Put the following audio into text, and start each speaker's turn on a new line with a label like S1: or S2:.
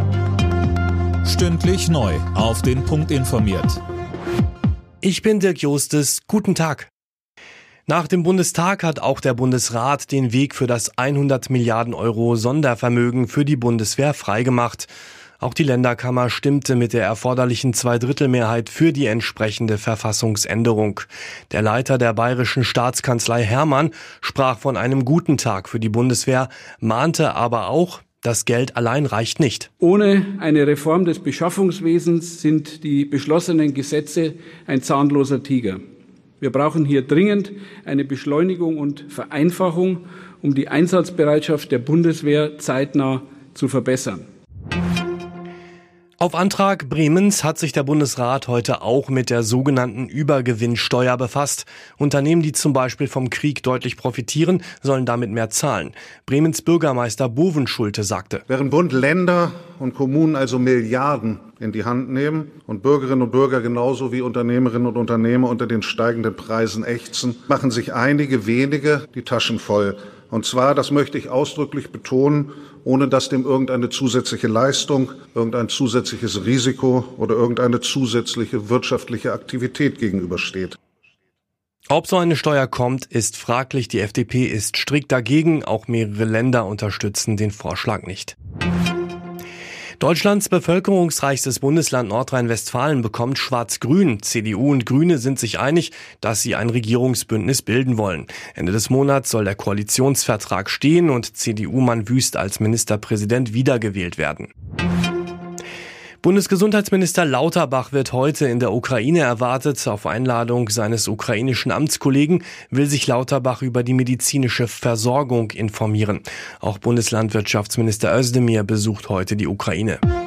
S1: Stündlich neu. Auf den Punkt informiert.
S2: Ich bin Dirk Jostes. Guten Tag. Nach dem Bundestag hat auch der Bundesrat den Weg für das 100 Milliarden Euro Sondervermögen für die Bundeswehr freigemacht. Auch die Länderkammer stimmte mit der erforderlichen Zweidrittelmehrheit für die entsprechende Verfassungsänderung. Der Leiter der bayerischen Staatskanzlei Hermann sprach von einem guten Tag für die Bundeswehr, mahnte aber auch, das Geld allein reicht nicht.
S3: Ohne eine Reform des Beschaffungswesens sind die beschlossenen Gesetze ein zahnloser Tiger. Wir brauchen hier dringend eine Beschleunigung und Vereinfachung, um die Einsatzbereitschaft der Bundeswehr zeitnah zu verbessern.
S2: Auf Antrag Bremens hat sich der Bundesrat heute auch mit der sogenannten Übergewinnsteuer befasst. Unternehmen, die zum Beispiel vom Krieg deutlich profitieren, sollen damit mehr zahlen. Bremens Bürgermeister Bovenschulte sagte.
S4: Während Bund, Länder und Kommunen also Milliarden in die Hand nehmen und Bürgerinnen und Bürger genauso wie Unternehmerinnen und Unternehmer unter den steigenden Preisen ächzen, machen sich einige wenige die Taschen voll. Und zwar, das möchte ich ausdrücklich betonen, ohne dass dem irgendeine zusätzliche Leistung, irgendein zusätzliches Risiko oder irgendeine zusätzliche wirtschaftliche Aktivität gegenübersteht.
S2: Ob so eine Steuer kommt, ist fraglich. Die FDP ist strikt dagegen. Auch mehrere Länder unterstützen den Vorschlag nicht. Deutschlands bevölkerungsreichstes Bundesland Nordrhein-Westfalen bekommt Schwarz-Grün. CDU und Grüne sind sich einig, dass sie ein Regierungsbündnis bilden wollen. Ende des Monats soll der Koalitionsvertrag stehen und CDU-Mann Wüst als Ministerpräsident wiedergewählt werden. Bundesgesundheitsminister Lauterbach wird heute in der Ukraine erwartet. Auf Einladung seines ukrainischen Amtskollegen will sich Lauterbach über die medizinische Versorgung informieren. Auch Bundeslandwirtschaftsminister Özdemir besucht heute die Ukraine.